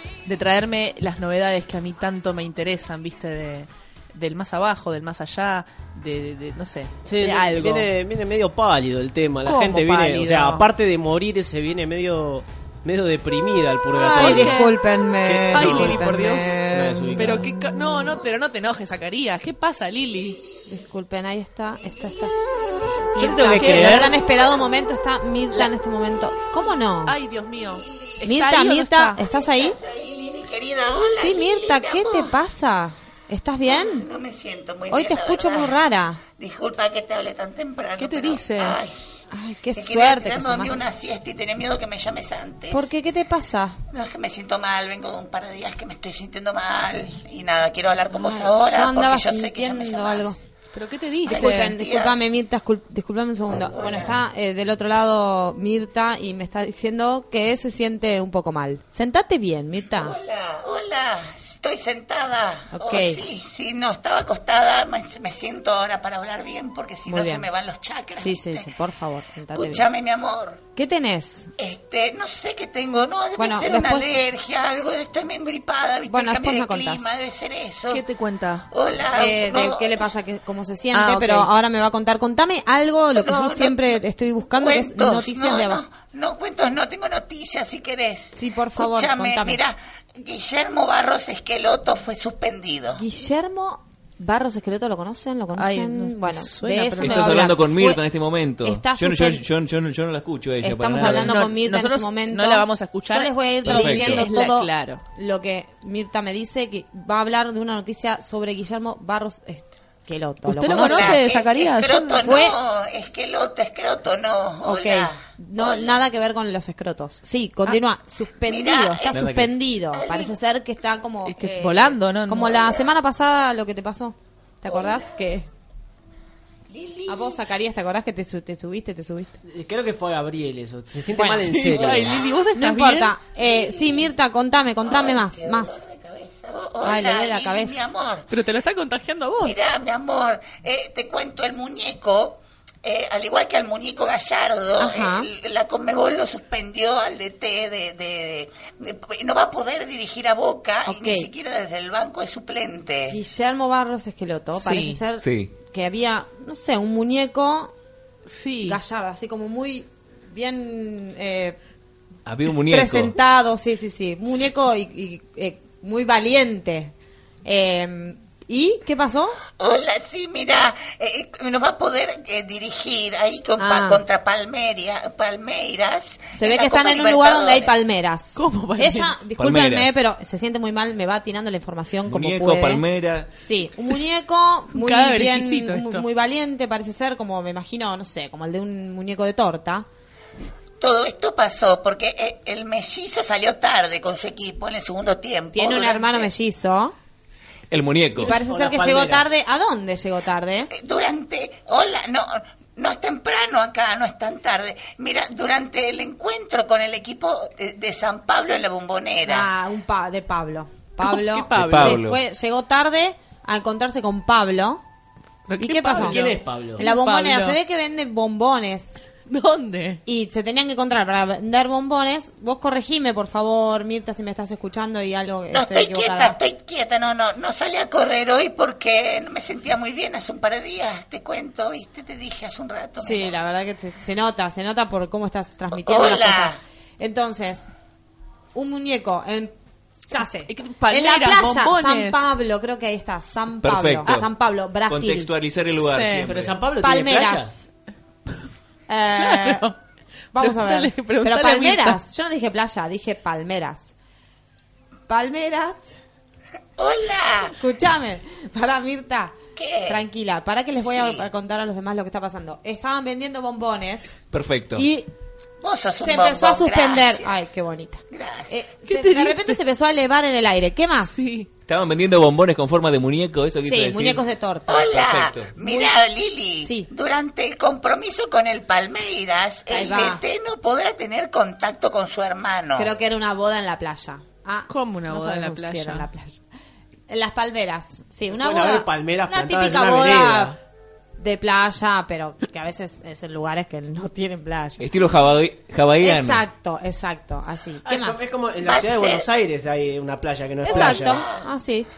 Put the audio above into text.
de traerme las novedades que a mí tanto me interesan, viste, de, del más abajo, del más allá, de, de- de- no sé, Sí, de algo. Viene, viene medio pálido el tema. La ¿Cómo gente viene, pálido? o sea, aparte de morir, se viene medio, medio deprimida al Ay, purgatorio. Oye. discúlpenme. Ay, discúlpenme. Lili, por Dios. Se la desubica. Pero que no, no, pero no te enojes, Zacarías. ¿Qué pasa, Lili? Disculpen, ahí está, está, está. Yo no tengo que Mirta, creer. el tan esperado momento está Mirta en este momento. ¿Cómo no? Ay, Dios mío. ¿Está ahí Mirta, o no Mirta, está? ¿estás ahí? sí, Mirta, ¿qué te pasa? ¿Estás bien? No me siento muy Hoy bien, te la escucho verdad. muy rara. Disculpa que te hable tan temprano. ¿Qué te pero, dice? Ay, Ay, qué te quería suerte que tirarme a mí llamaste. una siesta y tenía miedo que me llames antes. ¿Por qué? ¿Qué te pasa? No es que me siento mal, vengo de un par de días que me estoy sintiendo mal. Y nada, quiero hablar con vos Ay, ahora yo andaba porque yo sé que ya me sintiendo llamás. algo. ¿Pero qué te dice? Disculpen, Días. disculpame Mirta, discul- disculpame un segundo. Bueno, está eh, del otro lado Mirta y me está diciendo que se siente un poco mal. Sentate bien, Mirta. Hola, hola, estoy sentada. Ok. Oh, sí, sí, no, estaba acostada. Me, me siento ahora para hablar bien porque si Muy no bien. se me van los chakras. Sí, sí, ¿viste? sí, por favor, sentate bien. Escúchame, mi amor. ¿Qué tenés? Este, no sé qué tengo, ¿no? Debe Bueno, ser una después- alergia, algo, estoy medio engripada, ¿viste? Bueno, el cambio después de me contás. clima, debe ser eso. ¿Qué te cuenta? Hola. Eh, de no. qué le pasa, que, cómo se siente, Ah, ok. pero ahora me va a contar. Contame algo, lo que No, yo no, siempre estoy buscando, que es Cuentos, noticias no, de abajo. No, no, cuentos, no tengo noticias, si querés. Sí, por favor, Escúchame, contame. mira, Guillermo Barros Esqueloto fue suspendido. Guillermo Barros Esqueleto, ¿lo conocen? ¿Lo conocen? Ay, no, bueno, suena, de pero no. Estás eso me va a Estás hablar. hablando con Mirta Fue- en este momento. Está yo, no, yo, súper- yo, yo no- yo no la escucho a ella. para Estamos nada. hablando No, con Mirta en nosotros este momento. no la vamos a escuchar. Yo les voy a ir Perfecto. diciendo Es la- todo claro. lo que Mirta me dice, que va a hablar de una noticia sobre Guillermo Barros Esqueloto. ¿Usted lo O sea, conoce, es- Zacarías? Escroto, Yo no- fue- no, Esqueloto, Escroto, no. Ok, Oh, Hola. Ah, no, nada que ver con los escrotos. Sí, continúa. suspendido, Mirá, está Nada que- suspendido. Parece ser que está como. eh, Es que volando, ¿no? Como No. la semana pasada lo que te pasó. ¿Te acordás que.? A vos, Zacarías, ¿te acordás que te, su- te subiste, te subiste? Eh, Creo que fue Gabriel eso. Se siente Bueno, mal en sí. serio. Ay, Lili, ¿vos estás No importa. Eh, sí, Mirta, contame, contame más, más. Oh, Ay, le hola, duele la Lili, cabeza. Mi amor. bien? Pero te lo está contagiando a vos. Mirá, mi amor, eh, te cuento, el muñeco, eh, al igual que al muñeco Gallardo, Ajá. eh, la Conmebol lo suspendió al DT de, de- de- de- No va a poder dirigir a Boca, Ok. y ni siquiera desde el banco de suplente. Guillermo Barros Esqueloto, Sí, parece ser sí. que había, no sé, un muñeco Sí. gallardo, así como muy bien eh, Había un muñeco. presentado, sí, sí, sí, muñeco y, y, eh, muy valiente. Eh, ¿Y qué pasó? Hola, sí, mira, eh, no va a poder eh, dirigir ahí con, Ah. pa- contra Palmeria, Palmeiras. Se ve la que están Copa en un lugar donde hay Libertadores. palmeras. ¿Cómo palmeras? Ella, discúlpenme, Palmeras. pero se siente muy mal, me va tirando la información como Muñeco, puede. palmera. Sí, un muñeco muy cadáver bien, exquisito esto. muy, muy valiente, parece ser como, me imagino, no sé, como el de un muñeco de torta. Todo esto pasó porque eh, el mellizo salió tarde con su equipo en el segundo tiempo. Tiene un Durante- hermano mellizo. El muñeco. Y parece Hola, ser que Palmeras. llegó tarde. ¿A dónde llegó tarde? Eh, durante, hola, no, no es temprano acá, no es tan tarde. Mira, durante el encuentro con el equipo de, de San Pablo en la bombonera. Ah, un pa- de Pablo. Pablo. ¿Qué Pablo? De Pablo. Se fue- llegó tarde a encontrarse con Pablo. ¿Pero ¿Y qué pasó? Pablo? ¿Quién es Pablo? En la bombonera. Pablo. Se ve que venden bombones. ¿Dónde? Y se tenían que encontrar para vender bombones. Vos corregime, por favor, Mirta, si me estás escuchando y algo que no estoy estoy quieta, equivocada. estoy quieta, no, no, no salí a correr hoy porque no me sentía muy bien hace un par de días, te cuento, viste, te dije hace un rato. mi Sí, amor. la verdad que se, se nota, se nota por cómo estás transmitiendo las Hola. cosas. Entonces, un muñeco en ya sé, Eh, palmeras, en la playa bombones. San Pablo, creo que ahí está, San Pablo, Perfecto. Ah, San Pablo, Brasil. Contextualizar el lugar Sí. siempre. Pero San Pablo tiene playa. Palmeras. Eh, Claro. Vamos a ver. Preguntale- preguntale Pero a Mirta. palmeras, yo no dije playa, dije palmeras. Palmeras. Hola, Escúchame, para Mirta. ¿Qué? Tranquila, para que les voy Sí. a contar a los demás lo que está pasando. Estaban vendiendo bombones Perfecto. y vos sos un se empezó a bombón, suspender. gracias. Ay, qué bonita. Gracias. Eh, ¿Qué se- te de dice? repente se empezó a elevar en el aire. ¿Qué más? Sí, Sí. Estaban vendiendo bombones con forma de muñeco, eso quiso decir. muñecos de torta. Ah, Hola, Perfecto. mira Lili, Sí. durante el compromiso con el Palmeiras, Ahí el va. DT no podrá tener contacto con su hermano. Creo que era una boda en la playa. Ah, ¿Cómo una boda en la sabemos si playa? era en la playa. En las palmeras. Sí, una Pueden boda. haber palmeras una plantadas en típica una boda vereda. de playa, pero que a veces es en lugares que no tienen playa. Estilo jabadi- hawaiano. Exacto, exacto, así. Ah, ¿Qué es más? como- Es como en Va la a ciudad de ser. Buenos Aires hay una playa que no es Exacto, playa. así.